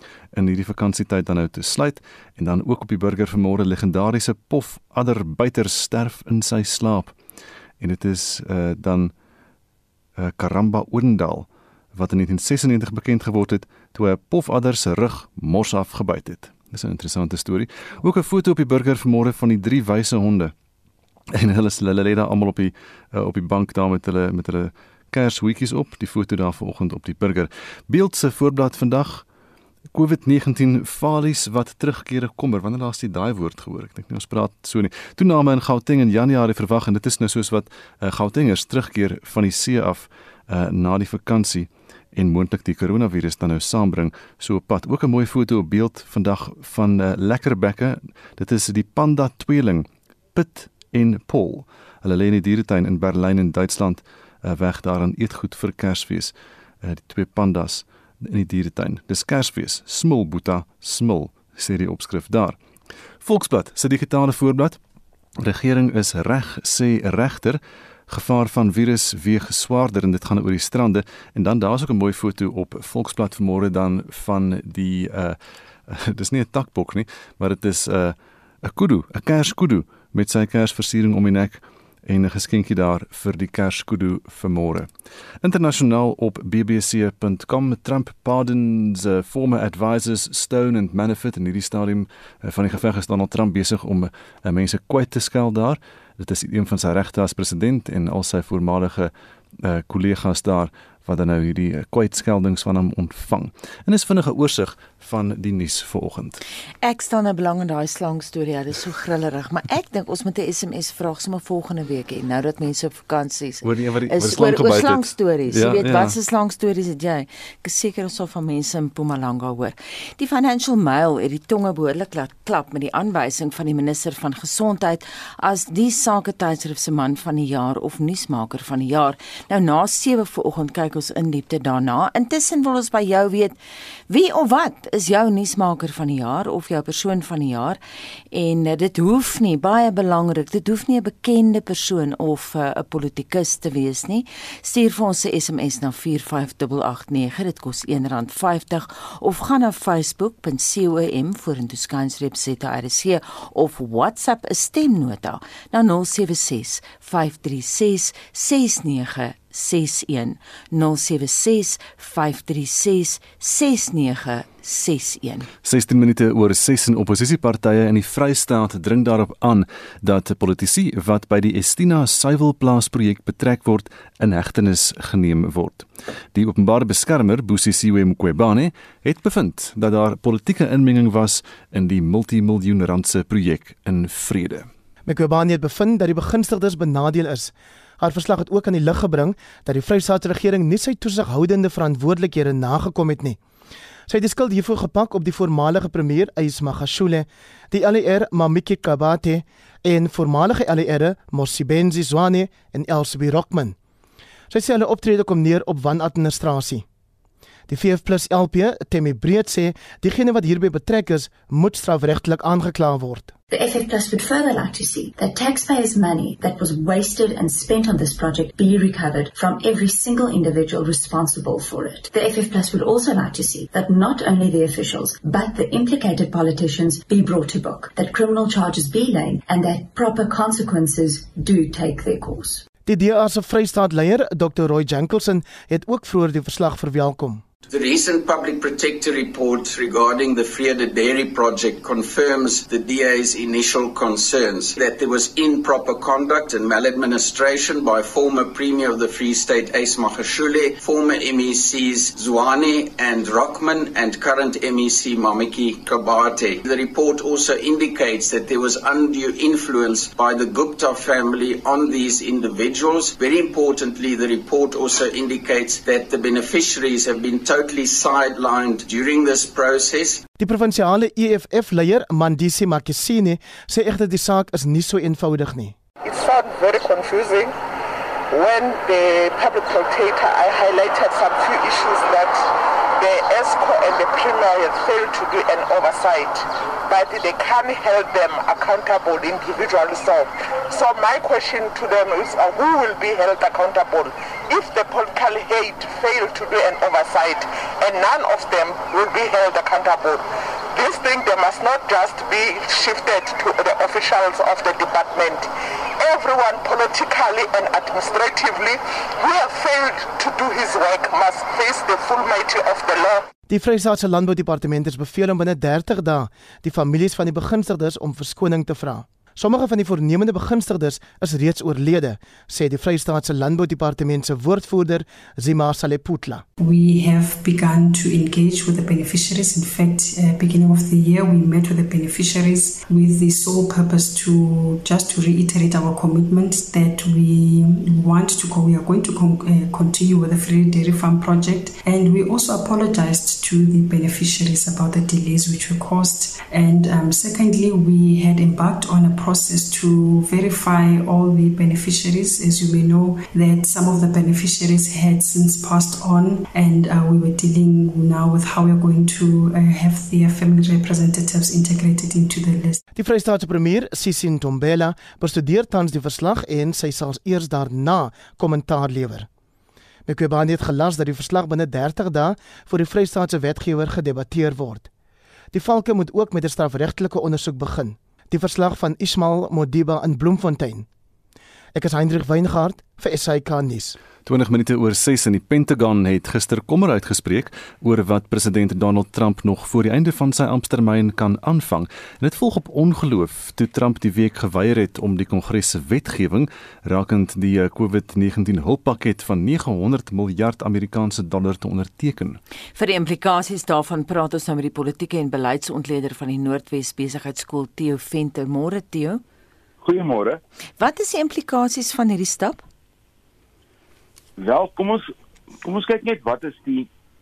in hierdie vakansietyd dan nou te sluit en dan ook op die burger vanmôre legendariese pof adder buiter sterf in sy slaap. En dit is uh, dan uh, Karamba Oendal wat in 1996 bekend geword het toe 'n pofadder se rug mos afgebyt het. Dis 'n interessante storie. Ook 'n foto op die burger vanmôre van die drie wyse honde. En hulle hulle lê daar almal op die uh, op die bank daar met hulle met hulle kersweekies op. Die foto daar vanoggend op die burger. Beeld se voorblad vandag COVID-19 falies wat terugkeer kommer. Wanneer laas jy daai woord gehoor? Ek dink nie ons praat so nie. Toename in Gauteng in Januarie verwag en dit is nou soos wat uh, Gautengers terugkeer van die see af uh, na die vakansie en moontlik die koronavirus dan nou saambring so op pad. Ook 'n mooi foto op beeld vandag van uh, lekker bekke. Dit is die panda tweeling Pit en Paul. Hulle lê in die dieretuin in Berlyn in Duitsland uh, weg daar aan eetgoed vir Kersfees. Uh, die twee pandas in die dieretuin. Dis Kersfees. Smul Boeta, smul sê die opskrif daar. Volksblad, se digitale voorblad. Regering is reg sê regter gevaar van virus weeg swaarder en dit gaan oor die strande en dan daar's ook 'n mooi foto op Volksblad vanmôre dan van die uh dis nie 'n takbok nie maar dit is 'n uh, 'n kudu 'n kerskudu met sy kersversiering om die nek en 'n geskenkie daar vir die Kerskudu vir môre. Internasionaal op bbc.com Trump pardons uh, former advisors Stone and Manafort in hierdie stadium uh, van die geveg is Donald Trump besig om uh, mense kwyt te skel daar. Dit is een van sy regte as president en al sy voormalige uh, kollegas daar wat dan nou hierdie eh, kwytskeldings van hom ontvang. En is vinnige oorsig van die nuus vanoggend. Ek staan 'n belang in daai slang storie. Dit is so grillerig, maar ek dink ons moet 'n SMS vraag sommer volgende week hê nou dat mense op vakansie is. Oor die wat die is slang oor, oor slang stories. Ja, jy weet ja. wat se slang stories het jy? Ek is seker ons sal van mense in Mpumalanga hoor. Die Financial Mail het die tonge behoorlik laat klap met die aanwysing van die minister van gesondheid as die sake tydskrif se man van die jaar of nuusmaker van die jaar. Nou na 7 vanoggend kyk ons in diepte daarna. Intussen wil ons by jou weet wie of wat is jou nuusmaker van die jaar of jou persoon van die jaar? En uh, dit hoef nie baie belangrik, dit hoef nie 'n bekende persoon of 'n uh, politikus te wees nie. Stuur vir ons 'n SMS na 45889. Dit kos R1.50 of gaan na facebook.com vorentoe skynstreep ZRC of WhatsApp 'n stemnota na 076 536 69 61 076 536 6961 16 minute oor 6 en oppositiepartye in die Vrystaat dring daarop aan dat politici wat by die Estina suiwelplaas projek betrek word in hegtenis geneem word. Die openbare beskermer, Busisiwe Mqwebane, het bevind dat daar politieke inmenging was in die multimiljoen rand se projek in vrede. Mqwebane het bevind dat die begunstigdes benadeel is. Haar verslag het ook aan die lig gebring dat die Vrystaatse regering nie sy toesighoudende verantwoordelikhede nagekom het nie. Sy het die skuld hiervoor gepak op die voormalige premier Ys Magashule, die LER Mamiki Kabate en voormalige LER Mosibenzi Zwane en Elsbie Rockman. Sy sê hulle optrede kom neer op wanadministrasie. Die VF+ LP, Temi Breed sê, diegene wat hierby betrek is, moet strafregtelik aangekla word. The FF Plus would further like to see that taxpayers' money that was wasted and spent on this project be recovered from every single individual responsible for it. The FF Plus would also like to see that not only the officials, but the implicated politicians be brought to book, that criminal charges be laid, and that proper consequences do take their course. Die DA se Vrystaatleier, Dr. Roy Jankelson, het ook vroeër die verslag verwelkom. The recent public protector report regarding the Vrede Dairy project confirms the DA's initial concerns that there was improper conduct and maladministration by former Premier of the Free State Ace Magashule, former MECs Zwane and Rockman, and current MEC Mamiki Kabate. The report also indicates that there was undue influence by the Gupta family on these individuals. Very importantly, the report also indicates that the beneficiaries have been totally sidelined during this process. Die provinsiale EFF leier Mandisi Makisini sê egter die saak is nie so eenvoudig nie. found very confusing. When the public protector, I highlighted some few issues that the ESCO and the Premier have failed to do an oversight, but they can't hold them accountable individually. So, so my question to them is uh, who will be held accountable if the political hate fail to do an oversight and none of them will be held accountable? This thing, they must not just be shifted to the officials of the department. Everyone politically and administratively who have failed to do his work must face the full mighty of the law. Die Vrystaatse Landboudepartement het beveel om binne 30 dae die families van die begunstigdes om verskoning te vra. Sommige van die voornemende begunstigdes is reeds oorlede, sê die Vrystaatse Landboudepartement se woordvoerder, Zima Saleputla. We have begun to engage with the beneficiaries. In fact, uh, beginning of the year, we met with the beneficiaries with the sole purpose to just to reiterate our commitment that we want to go. We are going to con uh, continue with the Free Dairy Farm project, and we also apologized to the beneficiaries about the delays which were caused. And um, secondly, we had embarked on a process to verify all the beneficiaries. As you may know, that some of the beneficiaries had since passed on, and uh, we were dealing now with how we're going to uh, have their family representatives integrated into the list. Die Vrystaatse premier, Sisi Ntombela, bestudeer tans die verslag en sy sal eers daarna kommentaar lewer. Mekwebane het gelas dat die verslag binne 30 dae vir die Vrystaatse wetgewer gedebatteer word. Die valke moet ook met 'n strafregtelike ondersoek begin die verslag van Ismail Modiba in Bloemfontein. Ek is Hendrik Weingart vir SAK nuus. 20 minute oor 6 in die Pentagon het gister kommer uitgespreek oor wat president Donald Trump nog voor die einde van sy amptetermyn kan aanvang. En dit volg op ongeloof toe Trump die week geweier het om die Kongres se wetgewing rakend die eh, COVID-19 hulppakket van 900 miljard Amerikaanse dollar te onderteken. Vir die implikasies daarvan praat ons nou met die politieke en beleidsontleder van die Noordwes Besigheidsskool Theo Venter. Môre Theo. Goeiemôre. Wat is die implikasies van hierdie stap? Wel, kom ons kom ons kyk net wat is die